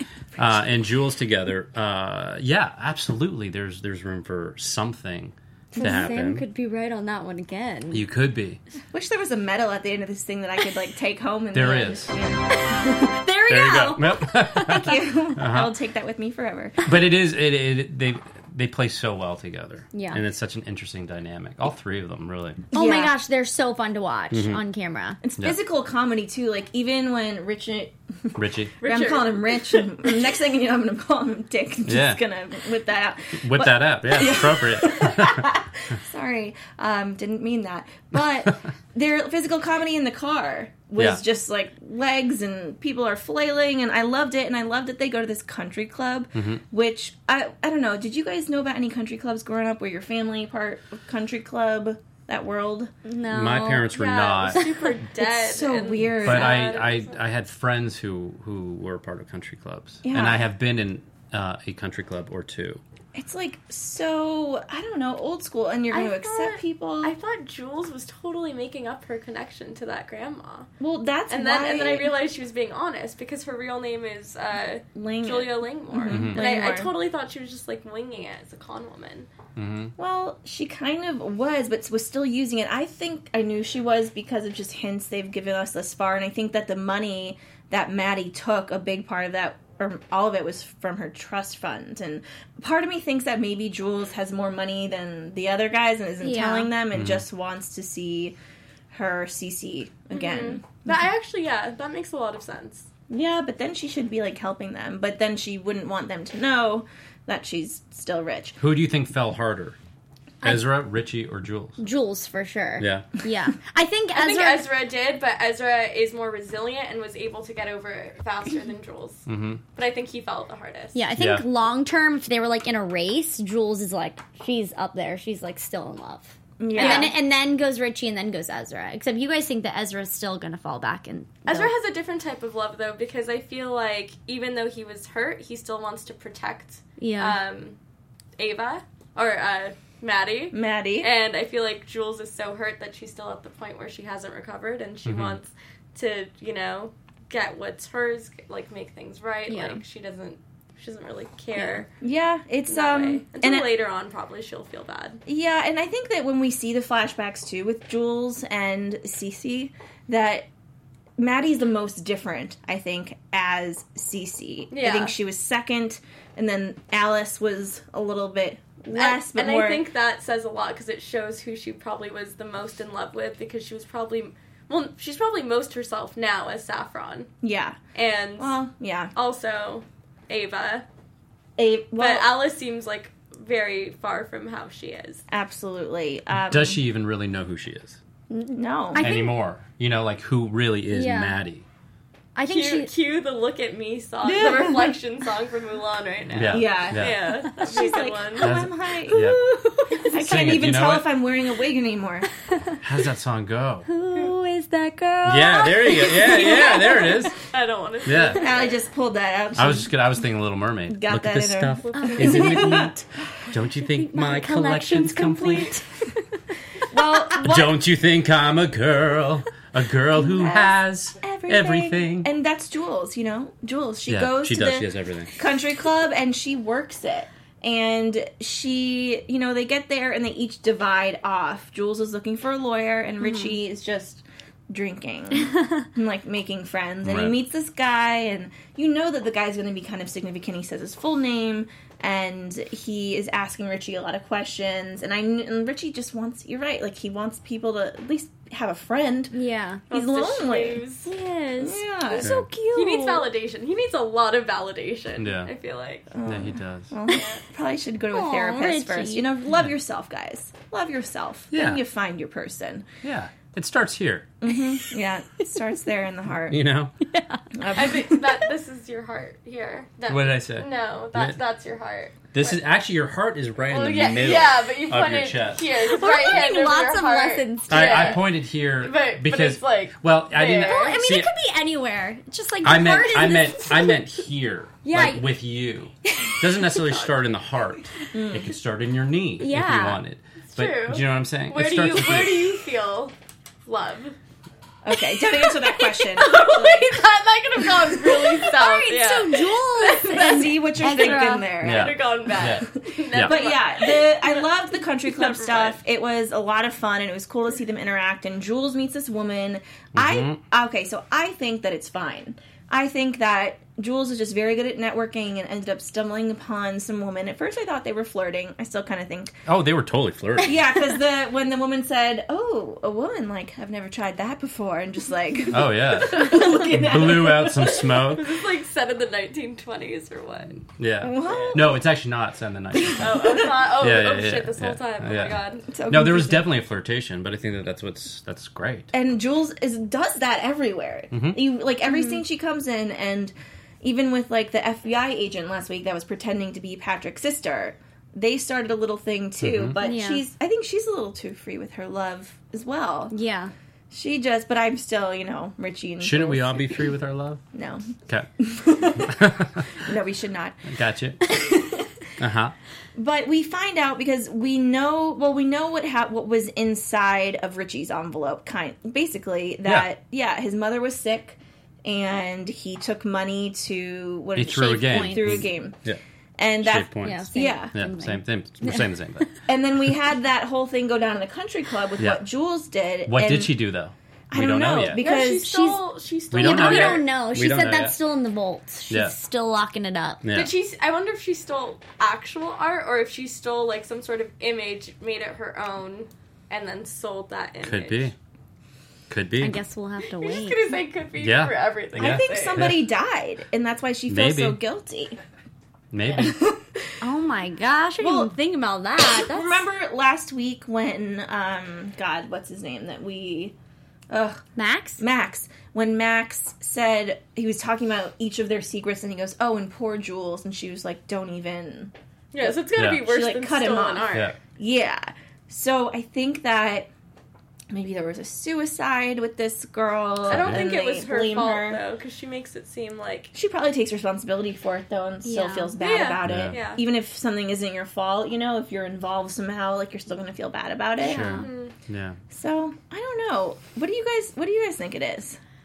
uh, and Jules together. Uh, yeah, absolutely. There's there's room for something to Sam happen. could be right on that one again. you could be. Wish there was a medal at the end of this thing that I could like take home. And There then- is. Yeah, There we There go. you go. Yep. thank Uh-huh. you. I will take that with me forever. but it is it, it they they play so well together. Yeah. and it's such an interesting dynamic. All three of them, really. Oh my Yeah. gosh, they're so fun to watch Mm-hmm. on camera. It's physical comedy too. Like even when Richard, Richie, I'm Richard. calling him Rich, and next thing you know, I'm gonna call him Dick. I'm just Yeah. gonna whip that out. whip that up. Yeah, it's appropriate. Sorry, um, didn't mean that. But their physical comedy in the car was Yeah. just like legs and people are flailing, and I loved it. And I loved that they go to this country club, Mm-hmm. which I I don't know. Did you guys know about any country clubs growing up? Where your family part of country club that world? No, My parents were Yeah, not. super dead. It's so and- weird. But Sad. I, I, I had friends who, who were part of country clubs, Yeah. and I have been in uh, a country club or two. it's like so I don't know, old school, and you're going to I accept thought- people. I thought Jules was totally making up her connection to that grandma, well, that's and then why and then I realized she was being honest because her real name is uh, Lang- Julia Langmore, and I, I Langmore. totally thought she was just like winging it as a con woman. Well, she kind of was, but was still using it. I think I knew she was because of just hints they've given us thus far, and I think that the money that Maddie took, a big part of that, or all of it, was from her trust fund. And part of me thinks that maybe Jules has more money than the other guys and isn't Yeah. telling them, and just wants to see her CC again. That I actually, yeah, that makes a lot of sense. Yeah, but then she should be like helping them, but then she wouldn't want them to know that she's still rich. Who do you think fell harder, Ezra, Richie, or Jules? Jules for sure. Yeah, yeah. I think Ezra. I think Ezra did, but Ezra is more resilient and was able to get over it faster than Jules. Mm-hmm. But I think he fell the hardest. yeah, I think Yeah. long term, if they were like in a race, Jules is like she's up there. She's like still in love. Yeah. And then, and then goes Richie, and then goes Ezra. Except you guys think that Ezra's still gonna fall back, and Ezra has a different type of love though, because I feel like even though he was hurt, he still wants to protect yeah. um, Ava or uh, Maddie. Maddie. And I feel like Jules is so hurt that she's still at the point where she hasn't recovered and she wants to, you know, get what's hers, like make things right. Yeah. Like she doesn't, she doesn't really care. Yeah, it's that um way. Until and it- later on, probably she'll feel bad. yeah, and I think that when we see the flashbacks too with Jules and Cece, that Maddie's the most different, I think, as Cece. I Yeah. think she was second, and then Alice was a little bit less, and, but and more. I think that says a lot because it shows who she probably was the most in love with because she was probably, well, she's probably most herself now as Saffron yeah. and Well, yeah. also Ava. A, But well, Alice seems like very far from how she is. absolutely. Um, does she even really know who she is? No. I- think- anymore. You know, like who really is Yeah. Maddie? I think Cue, she. cue the look at me song, Yeah. the reflection song from Mulan right now. Yeah, Yeah. Yeah. That's a good one. oh, That's- I'm high. yeah. I Sing can't it, even you know tell it? if I'm wearing a wig anymore. How's that song go? Who is that girl? Yeah, there you go. Yeah, yeah, there it is. I don't want to see Yeah. it. Allie just pulled that out. I was just gonna, I was thinking Little Mermaid. Got Look that at this in her. stuff. Isn't it neat? Don't you think my, collection's complete? well, what- Don't you think I'm a girl? A girl who has everything. And that's Jules, you know? Jules. She yeah, goes she to does. the She has everything. country club and she works it. And she, you know, they get there and they each divide off. Jules is looking for a lawyer and Mm-hmm. Richie is just drinking and like making friends. And he Right. meets this guy and you know that the guy's going to be kind of significant. He says his full name and he is asking Richie a lot of questions. And I kn- and Richie just wants, you're right, like he wants people to at least have a friend. Yeah. He's Wants to lonely. schmooze. Yes. Yeah. So cute. He needs validation. He needs a lot of validation. Yeah. I feel like. Yeah, he does. Probably should go to a Aw, therapist Richie. first. You know, love yourself, guys. Love yourself. Yeah. Then you find your person. Yeah, it starts here. Yeah, it starts there in the heart. You know, I think that this is your heart here. That, What did I say? No, Mi- that, that's your heart. this is actually your heart is right in Well, the Oh, yeah, middle. yeah, but you of pointed your chest. here. It's We're right hand learning over lots your of heart. lessons. Too. Yeah. I, I pointed here But- but because it's like well, I didn't. there. I mean, see, it could be anywhere. Just like I the meant, word is I in the- meant, I meant here, Yeah, like I- with you. Doesn't necessarily start in the heart. It could start in your knee if you Yeah. wanted. But Mm. true. do you know what I'm saying? Where it do starts you with where do you feel love? Okay, don't answer that question. Wait, that, that could have gone really south. All right, yeah. so Jules. See what you're Extra. thinking there. Could have gone bad. Yeah. But yeah, the I loved the country club Never stuff. It was a lot of fun, and it was cool to see them interact. And Jules meets this woman. I okay, so I think that it's fine. I think that Jules is just very good at networking and ended up stumbling upon some woman. At first, I thought they were flirting. I still kind of think Oh, they were totally flirting. Yeah, because the when the woman said, "Oh, a woman like I've never tried that before," and just like Oh yeah, looking at blew out some smoke. This is like set in the 1920s or what? Yeah. What? No, it's actually not Send the Night. Oh, oh, God. oh, Yeah, yeah, oh yeah, shit! This yeah, whole time. Oh yeah. my god. So No, there was confusing. definitely a flirtation, but I think that that's what's that's great. and Jules is does that everywhere. Mm-hmm. You like every scene she comes in, and even with like the FBI agent last week that was pretending to be Patrick's sister, they started a little thing too. Mm-hmm. But Yeah. she's I think she's a little too free with her love as well. yeah. She just, but I'm still you know Richie and Shouldn't we Jules. all be free with our love? No, Okay, no, we should not. gotcha. Uh huh. But we find out because we know well we know what ha- what was inside of Richie's envelope kind basically that yeah, his mother was sick and he took money to what He did- threw a Shave game. Point. threw a game Yeah. and Shape that points. Yeah. Yeah. same. yeah. Same. Same. We're saying the same thing. and then we had that whole thing go down in the country club with Yeah. what Jules did What and did she do though? I don't, know, yet. No, because she stole. She stole. don't yeah, know but we yet. don't know. We She don't said know that's yet. still in the vault. She's Yeah. still locking it up. Yeah. Did she? I wonder if she stole actual art or if she stole like some sort of image, made it her own, and then sold that image. Could be. Could be. I guess we'll have to You're just wait. gonna say could be Yeah. for everything. Yeah. I think say. somebody died and that's why she feels so Maybe. guilty. Maybe. Oh my gosh! I didn't Well, even think about that. That's, Remember last week when um god what's his name that we ugh Max? Max when Max said he was talking about each of their secrets and he goes, "Oh, and poor Jules," and she was like, "Don't even." Yeah, so it's gotta Yeah. be worse She, like, than cut him stolen off. art. Yeah. Yeah. So I think that maybe there was a suicide with this girl. I don't and think it they was her blame fault though, because she makes it seem like She probably takes responsibility for it though, and still Yeah. feels bad Yeah. about it. Yeah. Even if something isn't your fault, you know, if you're involved somehow, like you're still gonna feel bad about it. Sure. Mm-hmm. Yeah. So I don't know. What do you guys? What do you guys think it is?